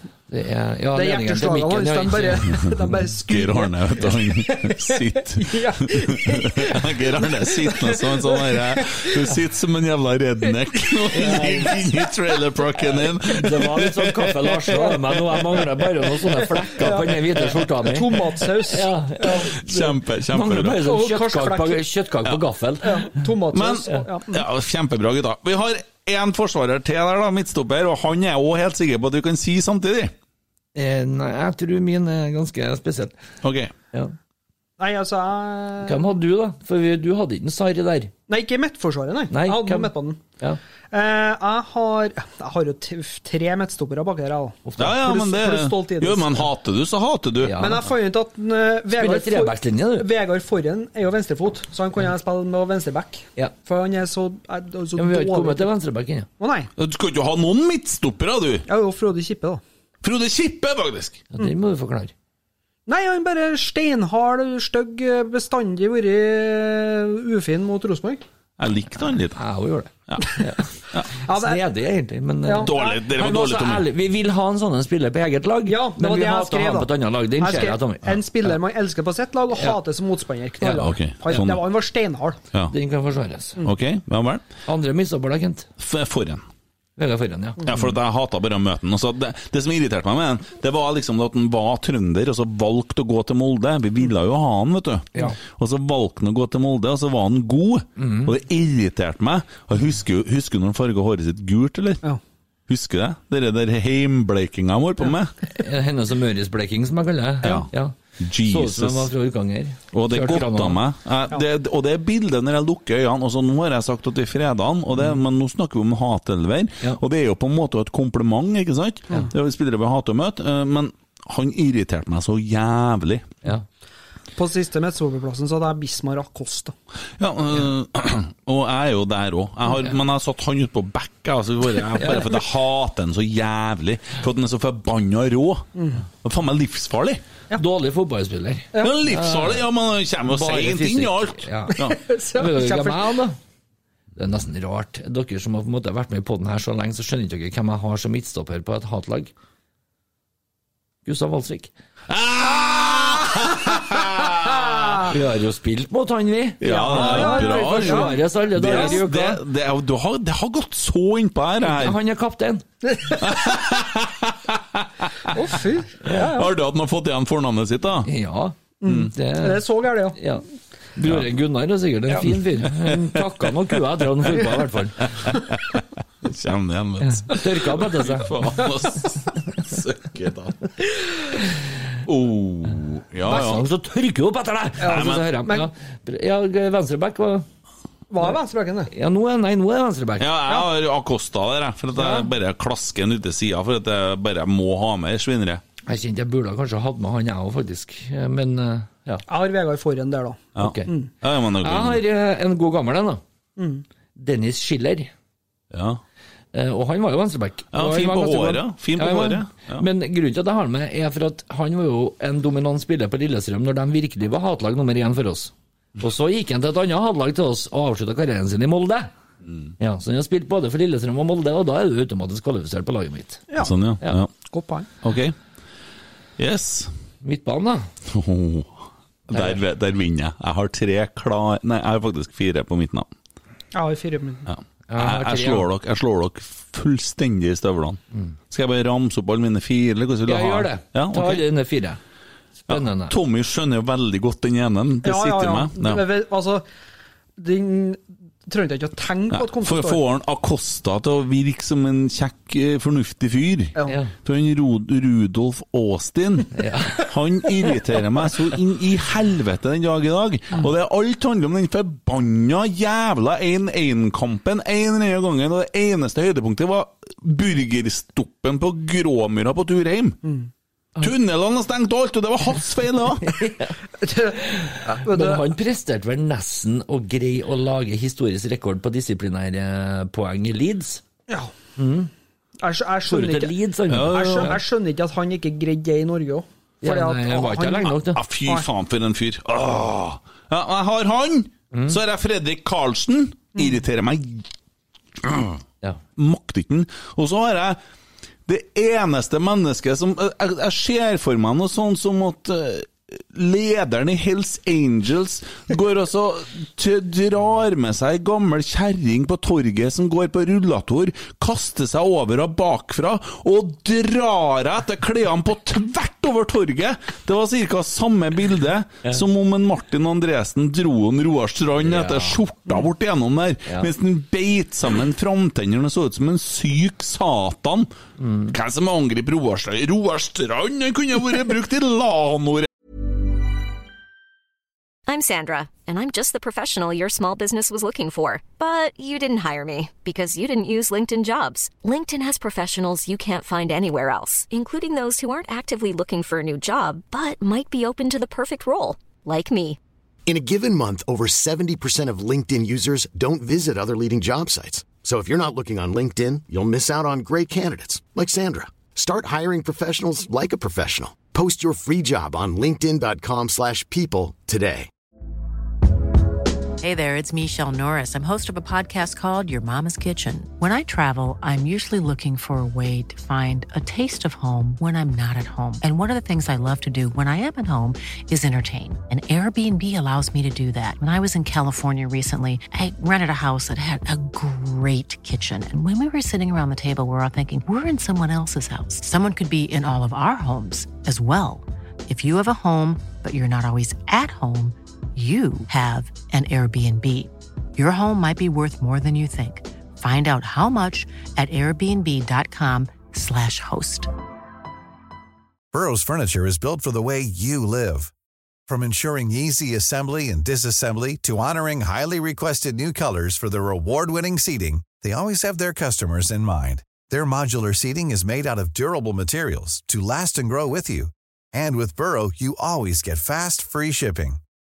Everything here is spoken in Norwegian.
Det er, ja, Det er ledningen til hjerteslagene mikken, hans, ja, de ikke- bare, de bare Geir skrur. Arne, vet du, han sitter Ja. Geir Arne sitter nå som en sånn herre Du sitter som en jævla redneck og ligger inni trailerparken din. Det var litt sånn Kaffe Larsen over meg nå. Jeg mangler bare noen sånne flekker på den hvite skjorta mi. Tomatsaus. Ja, ja. Kjempe, Mangler kjempebra. bare sånn Og kjøttkake på, karskflekker. kjøttkake på gaffel. Men, Tomatsaus. ja. ja, kjempebra, gutta. Vi har én forsvarer til der, da, midtstopper, og han er jeg òg helt sikker på at du kan si samtidig. Eh, Nei, jeg tror min er ganske spesiell. Ok. Ja. Nei, altså jeg... Hvem hadde du, da? For vi, du hadde ikke en Sarri der. Nei, ikke midtforsvaret, nei. Nei, Jeg hadde hvem- noe midtbanen. Ja. Eh, jeg har Jeg har jo t- tre midtstoppere bak her, jeg òg. Ja, ja, For du- men det for du stolt i det. Jo, men hater du, så hater du. Ja. Men jeg fant ut at den, eh, Vegard, trebackslinje, du. Vegard Forhen er jo venstrefot, så han kunne jeg spille med venstreback. Ja. For han er så, er, er så Ja, men vi har ikke kommet dårlig. til venstrebacken, ja. Å nei. Du skal ikke ha noen midtstoppere, du! Jeg er jo Frode Kippe, da. Frode Kippe, faktisk! ja. Den må du forklare. Nei, han bare steinhard, stygg, bestandig vært eh, ufin mot Rosenborg. Jeg likte han litt. Jeg òg gjorde det. Ja, det er- Snedig, egentlig, men eh, Ja. Dårlig, dere Han var var dårlig, så Tommy. ærlig. Vi vil ha en sånn en spiller på eget lag, Ja, det men var vi det jeg hater å skrev, ha da. han på et annet lag. Den Jeg ser jeg, skrev, Tommy. Ja. En spiller man elsker på sitt lag og Ja. hater som motstander. knallhardt. Ja, ok. Han- Sånn. det var- Han var steinhard. Ja. Den kan forsvares. Mm. Ok, ja vel. Mm. Andre midtstopper, da, Kent? F- Forhen. Vegard Forhen, ja. Ja, for at jeg hata bare å møte han. Og så Det, det som irriterte meg med han, det var liksom at han var trønder, og så valgte å gå til Molde. Vi ville jo ha han, vet du. Ja. Mhm. Og så valgte han å gå til Molde, og så var han god. Og det irriterte meg. Og jeg husker, jo- husker du når han farga håret sitt gult, eller? Ja. Husker du det? Det der heimbleikinga han holdt på med. Hennes og Møres bleking, som jeg kaller det. Ja. Så ut som Jesus. jeg var fra Orkanger. Og det Kjørt godta Granaden. meg. Jeg, det, og det er bildet når jeg lukker øynene. Og så nå har jeg sagt at det er fredagen, og det, men nå snakker vi om hatelver. Ja. Og det er jo på en måte et kompliment, ikke sant? Det er jo spillere vi hater å møte, eh, men han irriterte meg så jævlig. Ja. På siste midtstopperplassen så hadde jeg Bismar Acosta. Ja, øh, og jeg er jo der òg. Men jeg har satt han ut på bekka, altså, bare, jeg, bare fordi jeg hater han så jævlig. For at han er så forbanna rå. Det er faen meg livsfarlig. Dårlig fotballspiller. Mm. Ja, livsfarlig, ja, men han kommer jo Bare seint inn i fysikk. alt. Ja. Ja. Vet dere kjempe- hvem jeg er, da? Det er nesten rart. Dere som har på en måte vært med i podden her så lenge, så skjønner ikke dere hvem jeg har som midtstopper på et hatlag. Gustav Walsvik. Ah! Vi har jo spilt mot han, vi. Ja, det er vi bra. forsvares alle Det, dager i det, uka. det, er- du har, det har gått så innpå her. her. Han er kaptein. Å, fy. Har du at han har fått igjen fornavnet sitt, da? Ja. Mm. Det, Det er så gærent, ja. ja. Broren Gunnar er sikkert en fin fyr. Han takka noen kua etter han fotba, i hvert fall. Kjem det igjen, vet du. Tørka og bedte seg. Faen, ass. Søkke, da. Oh, ja, ja. Vestland, så tørker opp etter deg! Ja, så, så hører jeg, ja, ja venstreback var Hva er venstrebacken, det? Ja, nå er, nei, nå er det venstreback. Ja, jeg har Acosta der, jeg, for at jeg bare klasker den ut til sida, for at jeg bare må ha med svinnere. Jeg kjente jeg burde kanskje hatt med han jeg òg, faktisk. Eh, Men eh, ja. Jeg har Vegard Forhen der, da. Ja. Ok. Ja, men det er Jeg har eh, en god gammel en, da. Mm. Dennis Schiller. ja. Eh, Og han var jo venstreback. Ja, Og han fin var på ganske håret, god. ja. Fin på han var- håret, ja. Men grunnen til at jeg har han med, er for at han var jo en dominant spiller på Lillestrøm når de virkelig var hatlag nummer én for oss. Og så gikk han til et annet hatlag til oss og avslutta karrieren sin i Molde. Mm. Ja, Så han har spilt både for Lillestrøm og Molde, og da er du automatisk kvalifisert på laget mitt. Sånn, ja. Ja. ja. Godt poeng. Ok. Yes. Midtbanen, da. Oh, der, der vinner jeg. Jeg har tre klar... Nei, jeg har faktisk fire på midten. av. Jeg har fire minutter. Ja. jeg har Jeg, jeg, tre, slår dere, jeg slår dere fullstendig i støvlene. Skal jeg bare ramse opp alle mine fire? eller Hvordan vil du Jeg ha Mm. gjør det. Ja, Ta ok. alle dine fire. Spennende. Tommy skjønner jo veldig godt den ene. Det sitter med. Det- det- altså, den trengte jeg ikke å tenke på at kom til For å å få stå. han Acosta til å virke som en kjekk, eh, fornuftig fyr Ja. For han Ro- Rudolf Austin Han irriterer meg så inn i helvete den dag i dag. Og det er alt handler om den forbanna jævla 1-1-kampen en eller annen gangen. Og det eneste høydepunktet var burgerstoppen på Gråmyra på tur hjem. Tunnelene er stengt og alt, og det var hans feil, da! Vet du, Men han presterte vel nesten å greie å lage historisk rekord på disiplinærpoeng i Leeds. ja. Jeg, skj- jeg, Tror du skjønner til ikke, jeg, Leeds, han? skjønner, jeg skjønner ikke at han ikke greide det i Norge òg. Ja, nei, jeg var ikke der lenge nok, da. Ja, fy faen, for en fyr. Åh. Ja, jeg har han, Mm. så har jeg Fredrik Karlsen. Irriterer meg Ja. makter ikke den. Og så har jeg det eneste mennesket som eh, Jeg, jeg ser for meg noe sånn som at eh, lederen i Hells Angels går og så t- drar med seg ei gammel kjerring på torget som går på rullator, kaster seg over og bakfra, og drar henne etter klærne på tvert over torget! Det var ca. samme bilde som om en Martin Andresen dro en Roar Strand etter skjorta bort igjennom der, mens den beit sammen framtennene og så ut som en syk satan. Hvem som angriper Roar Strand? Roar Strand han kunne vært brukt i Lanor I'm Sandra, and I'm just the professional your small business was looking for. But you didn't hire me because you didn't use LinkedIn jobs. LinkedIn has professionals you can't find anywhere else, including those who aren't actively looking for a new job but might be open to the perfect role, like me. In a given month, over 70% of LinkedIn users don't visit other leading job sites. So if you're not looking on LinkedIn, you'll miss out on great candidates like Sandra. Start hiring professionals like a professional. Post your free job on linkedin.com/people slash people today. Hey there, it's Michelle Norris. I'm host of a podcast called Your Mama's Kitchen. When I travel, I'm usually looking for a way to find a taste of home when I'm not at home. And one of the things I love to do when I am at home is entertain. And Airbnb allows me to do that. When I was in California recently, I rented a house that had a great kitchen. And when we were sitting around the table, we're all thinking, we're in someone else's house. Someone could be in all of our homes as well. If you have a home, but you're not always at home, you have an Airbnb. Your home might be worth more than you think. Find out how much at airbnb.com/slash host. Burrow's furniture is built for the way you live. From ensuring easy assembly and disassembly to honoring highly requested new colors for their award-winning seating, they always have their customers in mind. Their modular seating is made out of durable materials to last and grow with you. And with Burrow, you always get fast, free shipping.